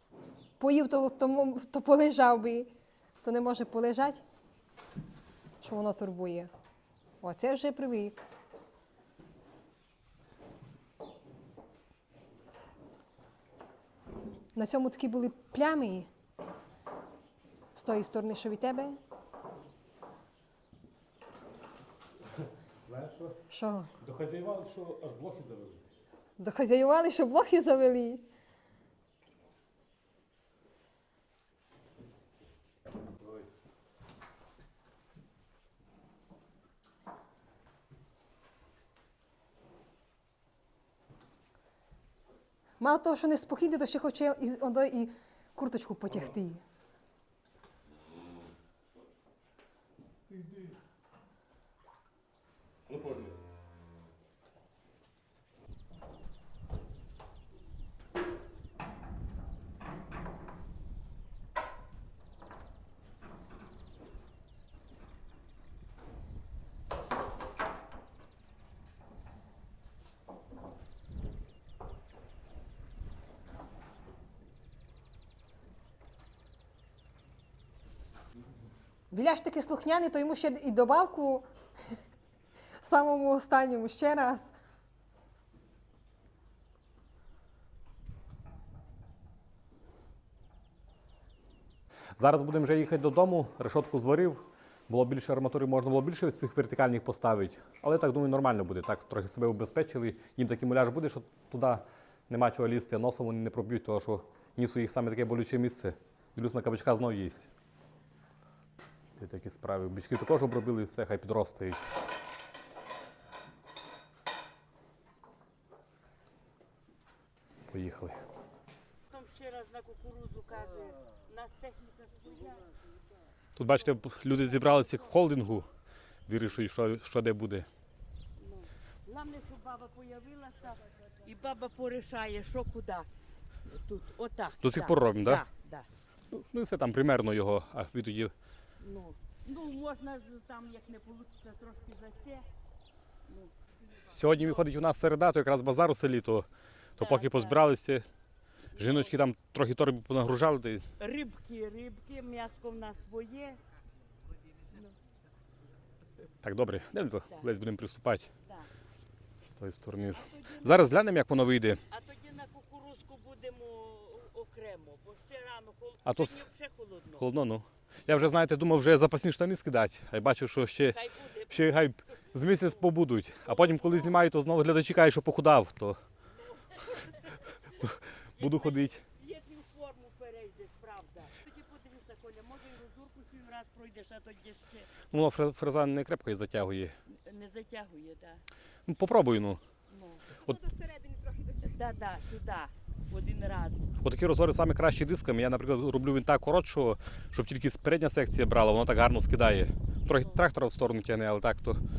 поїв, то, то, то полежав би, то не може полежати, що воно турбує. О, це вже привик. На цьому такі були плями з тої сторони, що від тебе. Знаєш що? Що? Дохазяювали, що аж блохи завелися. Дохазяювали, що блохи завелись. Мало того, що неспокійний, то ще хоче і, і курточку потягти. Ну, повернися. Біляш такий слухняний, то йому ще і добавку самому останньому ще раз. Зараз будемо вже їхати додому, решетку зварив. Було більше арматури, можна було більше цих вертикальних поставити. Але так думаю, нормально буде. Так трохи себе убезпечили. Їм такий муляж буде, що туди нема чого лізти, носом вони не проб'ють, тому що ніс у їх саме таке болюче місце. Дивлюсь, на кабачка знов їсть. Ти такі справи. Бички також обробили, все, хай підростають. Поїхали. Там ще раз на кукурузу каже, нас техніка своя. Тут, бачите, люди зібралися в холдингу, вирішують, що, що де буде. Ну. Головне, щоб баба появилася і баба порішає, що куди. Тут, отак. До сих пор робимо, да? Да, да. Ну, Ну і все там примерно його, а ви тоді Ну, ну, можна ж там, як не вийде, трошки за це. Ну, Сьогодні виходить у нас середа, то якраз базар у селі, то, то Так, поки так. позбиралися, жіночки там трохи торби понагружали. та й- рибки, рибки, м'яско в нас своє. Так, добре, йдемо то Так. десь будемо приступати Так. з тої сторони. Зараз глянемо, як воно вийде. А тоді на кукурузку будемо окремо, бо ще рано холодно. А то Сьогодні с- холодно. Холодно, ну. Я вже, знаєте, думав, вже запасні штани скидати, а й бачу, що ще, ще хай з місяць побудуть. А потім, коли знімаю, то знову глядачі кажуть, що похудав, то, то буду ходити. Як він форму перейдеш, правда. Тоді подивися, Коля, може і розурку раз пройдеш, а тоді ще Ну, фреза не крепко і затягує. не затягує, так. Ну, попробую, ну. Ну. От- всередині трохи дотягнути. Да, да, сюди, один раз. Отакі розгори самі кращі дисками. Я, наприклад, роблю він так коротшого, щоб тільки передня секція брала, воно так гарно скидає. Трохи трактора в сторону тягне, але так то.